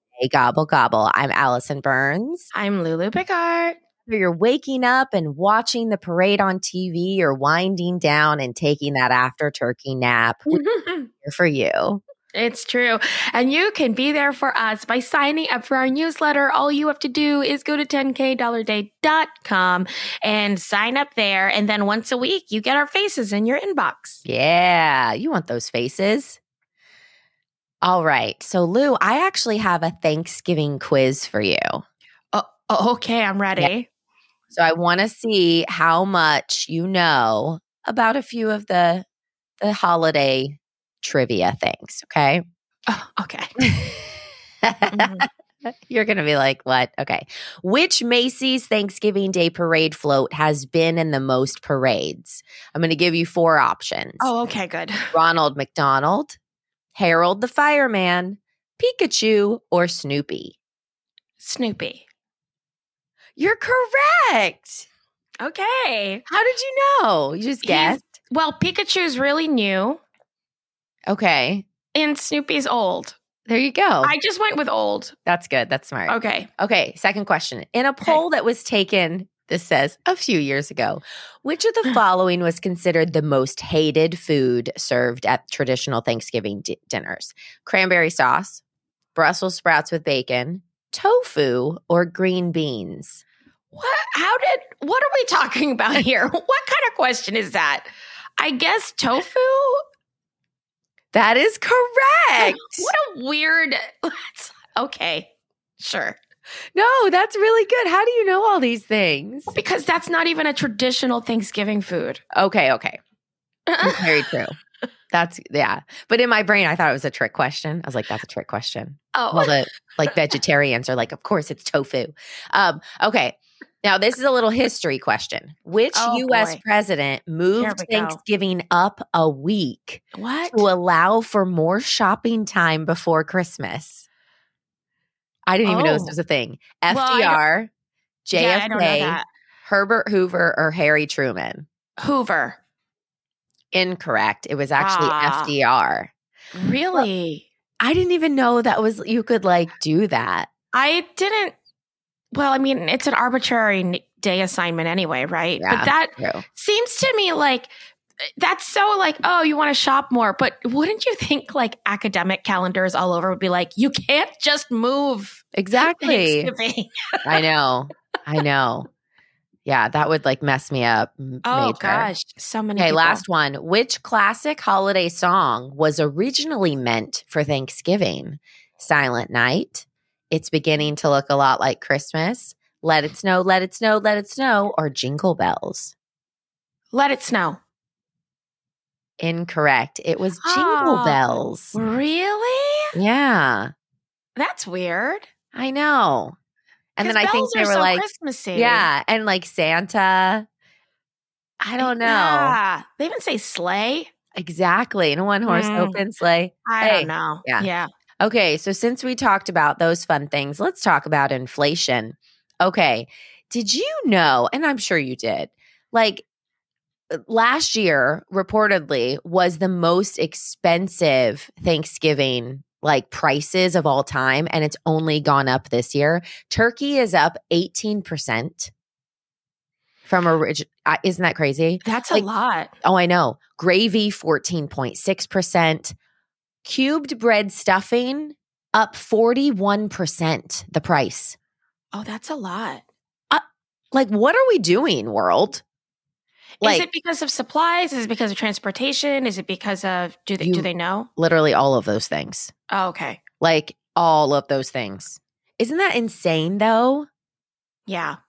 Hey, gobble, gobble. I'm Allison Burns. I'm Lulu Picard. Whether You're waking up and watching the parade on TV or winding down and taking that after turkey nap. We're here for you. it's true. And you can be there for us by signing up for our newsletter. All you have to do is go to 10kdollarday.com and sign up there. And then once a week, you get our faces in your inbox. Yeah, you want those faces. All right. So, Lou, I actually have a Thanksgiving quiz for you. Oh, okay, I'm ready. So I want to see how much you know about a few of the the holiday trivia things, okay? Oh, okay. Mhm. You're going to be like, "What?" Okay. Which Macy's Thanksgiving Day parade float has been in the most parades? I'm going to give you four options. Oh, okay, good. Ronald McDonald, Harold the Fireman, Pikachu, or Snoopy. Snoopy. You're correct. Okay. How did you know? You just He's- guessed. Well, Pikachu's really new Okay. and Snoopy's old. There you go. I just went with old. That's good. That's smart. Okay. Okay. second question. In a poll that was taken, this says a few years ago, which of the following was considered the most hated food served at traditional Thanksgiving di- dinners? Cranberry sauce, Brussels sprouts with bacon, tofu, or green beans? What? How did? What are we talking about here? what kind of question is that? I guess tofu. That is correct. What a weird. okay, sure. no, that's really good. How do you know all these things? Because that's not even a traditional Thanksgiving food. Okay, okay. Very true. That's yeah. But in my brain, I thought it was a trick question. I was like, that's a trick question. Well, oh, the like vegetarians are like, of course it's tofu. Um, okay. Now this is a little history question. Which Oh, US boy. president Here moved we go. Thanksgiving up a week what? to allow for more shopping time before Christmas? I didn't even know this Oh. was a thing. Well, I don't- FDR, JFK, Yeah, I don't know that. Herbert Hoover, or Harry Truman. Hoover. Incorrect. It was actually Ah. FDR. Really? I didn't even know that was you could like do that. I didn't. Well, I mean, it's an arbitrary n- day assignment anyway, right? Yeah. But that True. seems to me like eh, that's so like oh you want to shop more but wouldn't you think like academic calendars all over would be like you can't just move Exactly. Thanksgiving. I know. I know. Yeah, that would like mess me up. m- oh major. gosh so many Okay, people. last one. Which classic holiday song was originally meant for Thanksgiving? Silent Night. It's beginning to look a lot like Christmas. Let it snow, let it snow, let it snow, or Jingle Bells. let it snow Incorrect. It was Jingle Oh. Bells. really Yeah, that's weird I know. And then 'Cause I think bells they are were so like, Christmassy. yeah, and like Santa. I don't know. Yeah. they even say sleigh Exactly. And a one horse Mm. open sleigh. i Hey, don't know yeah. yeah Okay. So, since we talked about those fun things, let's talk about inflation. Okay. Did you know, and I'm sure you did, like uh, last year reportedly was the most expensive Thanksgiving like prices of all time and it's only gone up this year. Turkey is up 18% from original isn't that crazy? that's Like, a lot Oh, I know. Gravy, 14.6%. Cubed bread stuffing, up 41% the price. oh that's a lot Like, what are we doing, world? Like, is it because of supplies is it because of transportation is it because of do they You- do they know literally all of those things. oh, okay Like, all of those things. Isn't that insane, though? yeah